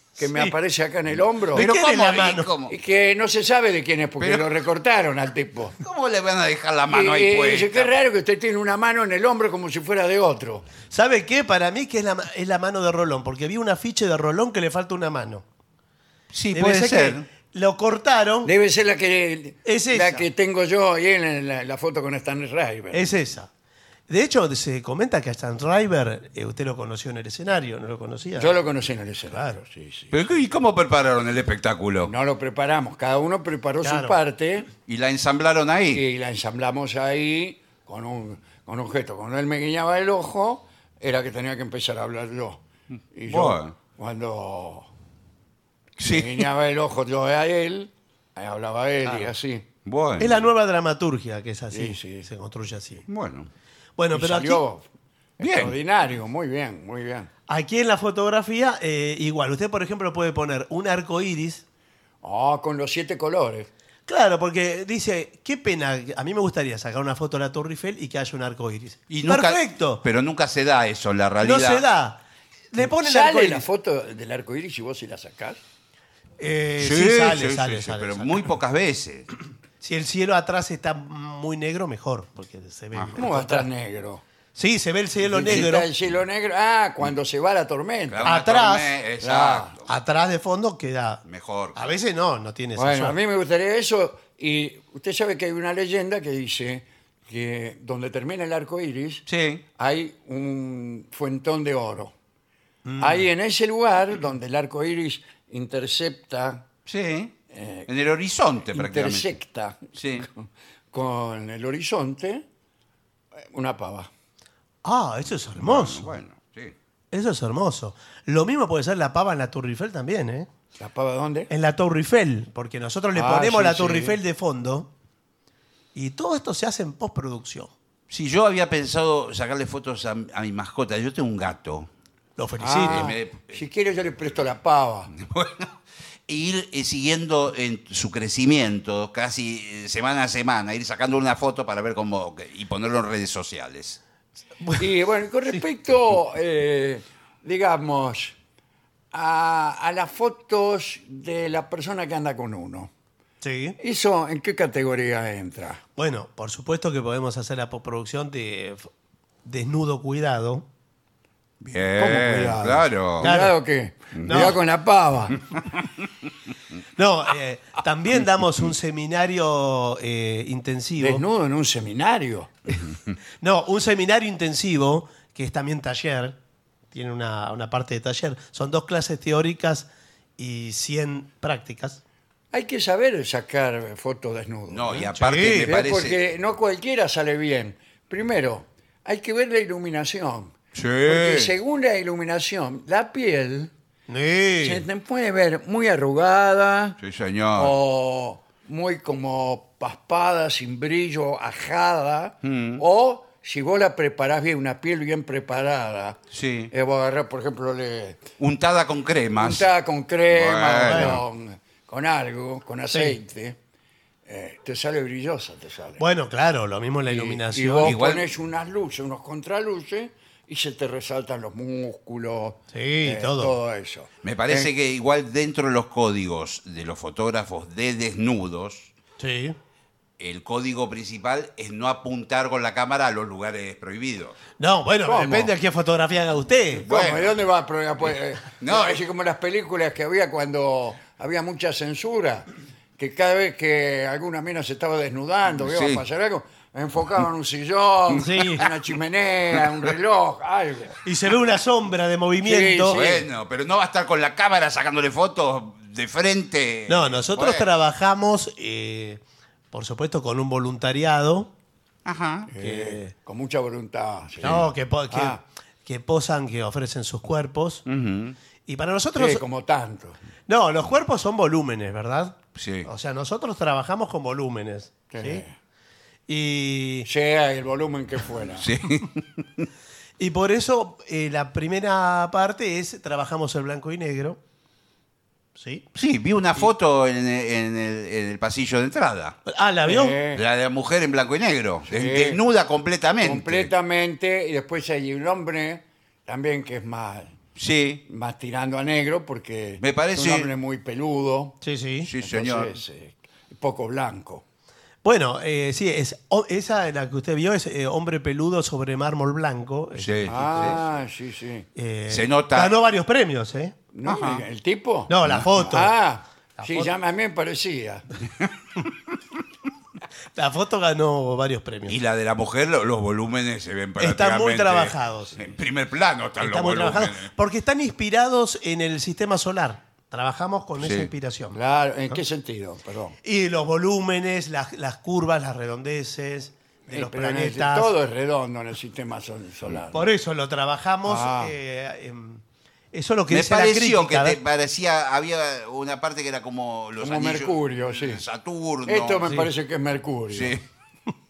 que me Sí. aparece acá en el hombro Pero ¿cómo, ¿quién es la y mano? cómo? y que no se sabe de quién es porque Pero- lo recortaron al tipo. ¿Cómo le van a dejar la mano Y- y ahí puesta? dice, Eh, qué raro que usted tiene una mano en el hombro como si fuera de otro. ¿Sabe qué? Para mí que es la, ma- es la mano de Rolón, porque vi un afiche de Rolón que le falta una mano. Sí, Debe puede ser. que lo cortaron, Debe ser la que, Es la esa. que tengo yo ahí en la, la foto con Stan River. es esa. De hecho, se comenta que a Stan Driver eh, usted lo conoció en el escenario, no lo conocía. Yo lo conocí en el escenario, sí, sí. Pero, ¿Y cómo prepararon el espectáculo? No lo preparamos, cada uno preparó Claro. su parte ¿Y la ensamblaron ahí? y la ensamblamos ahí con un, con un gesto. Cuando él me guiñaba el ojo, era que tenía que empezar a hablar yo. Y yo, Bueno. cuando Sí. me guiñaba el ojo yo a él, ahí hablaba él y así. Bueno. Es la nueva dramaturgia que es así, Sí, sí. se construye así. Bueno. Bueno, Y pero aquí, salió Bien. extraordinario, muy bien, muy bien. aquí en la fotografía, eh, igual, usted por ejemplo puede poner un arco iris. Ah, con los siete colores. Claro, porque dice, qué pena, a mí me gustaría sacar una foto de la Torre Eiffel y que haya un arco iris. Y nunca- Perfecto, Pero nunca se da eso, la realidad. no se da. Le pone el arco ¿Sale iris. la foto del arco iris y vos si la sacás? Eh, sí, sale, sí, sale, sí, sale, Pero sale. muy pocas veces. Si el cielo atrás está muy negro, mejor, porque se ve. Ah, ¿Cómo va a estar negro? Sí, se ve el cielo Si negro. está el cielo negro. Ah, cuando se va la tormenta. Una Atrás. torme- Exacto. Atrás de fondo queda. Mejor. A veces no, no tiene Bueno, esa a suerte. mí me gustaría eso. Y usted sabe que hay una leyenda que dice que donde termina el arco iris Sí. hay un fuentón de oro. Mm. Ahí en ese lugar donde el arco iris intercepta, Sí. Eh, en el horizonte prácticamente. intersecta Sí. con el horizonte, eh, una pava. Ah, eso es hermoso. Bueno, sí. Eso es hermoso. Lo mismo puede ser la pava en la Torre Eiffel también, ¿eh? ¿La pava dónde? En la Torre Eiffel, porque nosotros le Ah, ponemos sí, la Torre sí. Eiffel de fondo y todo esto se hace en postproducción. Sí, yo había pensado sacarle fotos a, a mi mascota. Yo tengo un gato. Lo felicito. Ah, me- si quiere yo le presto la pava. Bueno, e ir eh, siguiendo en su crecimiento casi eh, semana a semana, ir sacando una foto para ver cómo y ponerlo en redes sociales. Y bueno, con respecto, eh, digamos, a, a las fotos de la persona que anda con uno, Sí. ¿eso en qué categoría entra? Bueno, por supuesto que podemos hacer la postproducción de f- desnudo cuidado. Bien, ¿Cómo cuidado? Eh, claro. Cuidado que, No. cuidado con la pava. No, eh, también damos un seminario eh, intensivo. Desnudo en un seminario. No, un seminario intensivo, que es también taller, tiene una, una parte de taller. Son dos clases teóricas y 100 prácticas. Hay que saber sacar fotos desnudo. No, y ¿eh? aparte Sí, me ¿Eh? parece. Porque no cualquiera sale bien. Primero, hay que ver la iluminación. Sí. Porque Eh. según la iluminación, la piel se te puede ver muy arrugada. Sí, señor. o muy como paspada, sin brillo, ajada, Mm. o si vos la preparás bien, una piel bien preparada, Sí. eh, vos agarrás, por ejemplo, le Untada con cremas. untás con crema, Bueno. con, con algo, con aceite, eh, te sale brillosa, te sale. Bueno, claro, lo mismo en la Y- iluminación. Y, vos Igual- pones unas luces, unos contraluces, y se te resaltan los músculos, eh, Sí, todo. eso. Me parece Eh, que igual dentro de los códigos de los fotógrafos de desnudos, Sí. el código principal es no apuntar con la cámara a los lugares prohibidos. No, bueno, ¿Cómo? depende de qué fotografía haga usted. ¿Cómo? Bueno. ¿De dónde va? Pero, ya, pues, eh, No, no, es como las películas que había cuando había mucha censura, que cada vez que alguna mina se estaba desnudando, que iba Sí. a pasar algo, enfocaban un sillón, Sí. una chimenea, un reloj, algo. Y se ve una sombra de movimiento. Sí. Bueno, pero no va a estar con la cámara sacándole fotos de frente. No, nosotros Bueno. trabajamos, eh, por supuesto, con un voluntariado. Ajá. Eh, con mucha voluntad. sí. No, que, po- que- Ah. Mm. que posan, que ofrecen sus cuerpos. Y para Sí, nosotros. como tanto. No, los cuerpos son volúmenes, ¿verdad? Sí. O sea, nosotros trabajamos con volúmenes. Sí. ¿sí? Y, Sea el volumen que fuera. Sí. y por eso eh, la primera parte es trabajamos el blanco y negro. ¿Sí? Sí, vi una foto en, en el, en el pasillo de entrada. Ah, ¿la vio? Sí. La de la mujer en blanco y negro. des- Desnuda completamente. Completamente. Y después hay un hombre también que es más, Sí. más tirando a negro porque Me parece- es un hombre muy peludo. Sí, sí. Sí, señor. Entonces, eh, poco blanco. Bueno, eh, sí, es, o- esa la que usted vio es eh, Hombre Peludo sobre Mármol Blanco. Sí, sí, sí. Ah, sí, sí. Eh, Se nota. Ganó varios premios, ¿eh? ¿No? Ajá. ¿El tipo? No, la foto. Ah, La sí, foto. ya me- a mí me parecía. La foto ganó varios premios. Y la de la mujer, lo- los volúmenes se ven prácticamente... Están muy trabajados. En primer plano están los Estamos volúmenes. trabajando. Porque están inspirados en el sistema solar. Trabajamos con esa Sí. inspiración. Claro, ¿en qué sentido? Perdón. Y los volúmenes, las, las curvas, las redondeces de Eh, los pero en el- planetas. todo es redondo en el sistema sol- solar. Por eso lo trabajamos. Ah. eh, em, eso es lo que Me dice la pareció que crítica. ¿eh? te ¿ver? parecía, había una parte que era como los Como anillos- Mercurio, sí. Saturno. Esto me sí. parece que es Mercurio. Sí.